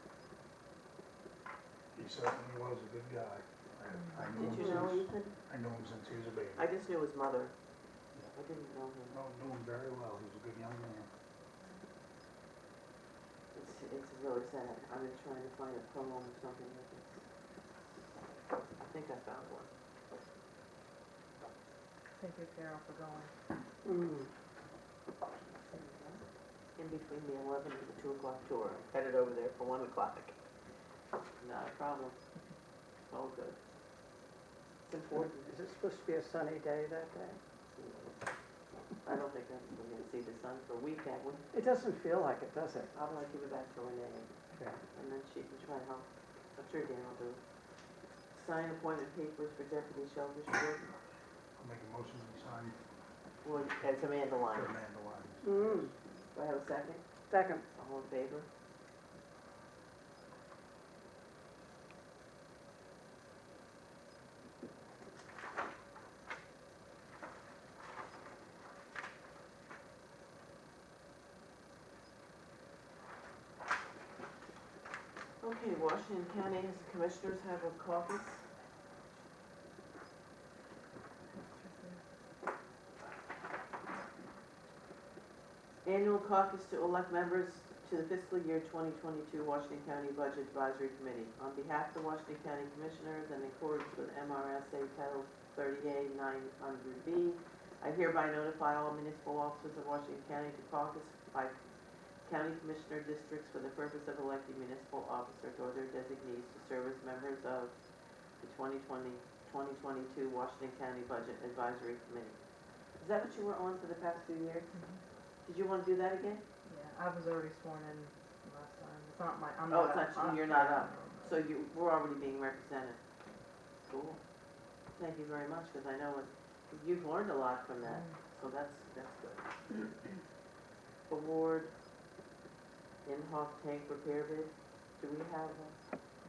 He certainly was a good guy. I I knew him did you know since, Ethan? I knew him since he was a baby. I just knew his mother, I didn't know him. No, knew him very well, he was a good young man. It's, it's really sad. I've been trying to find a poem or something like this. I think I found one. Thank you, Carol, for going. Mm. In between the eleven and the two o'clock tour, I headed over there for one o'clock. Not a problem. All good. It's important. Is it supposed to be a sunny day that day? I don't think I'm we're gonna see the sun for a week, that one. It doesn't feel like it, does it? I'd like to give it back to Renee, Yeah. and then she can try to help. I'm sure Dan will do it. Sign appointment papers for Deputy Shellfish Board, I'll make a motion to sign well, as Amanda for Lyons. Amanda Lyons. Mm. Do I have a second? Second. All in favor? Okay, Washington County Commissioners have a caucus. Annual caucus to elect members to the fiscal year 2022 Washington County Budget Advisory Committee. On behalf of the Washington County Commissioners and in accordance with MRSA Title 30A 900B, I hereby notify all municipal officers of Washington County to caucus by county commissioner districts for the purpose of electing municipal officers or their designees to serve as members of the 2020, 2022 Washington County Budget Advisory Committee. Is that what you were on for the past few years? Did you want to do that again? Yeah, I was already sworn in last time. It's not my, I'm Oh, not. it's not you, I'm- you're not up. So Mm. you, we're already being represented. Cool. Thank you very much, because I know it, you've learned a lot from that, so that's, that's good. Award in-house tank repair bid, do we have, a- I mean,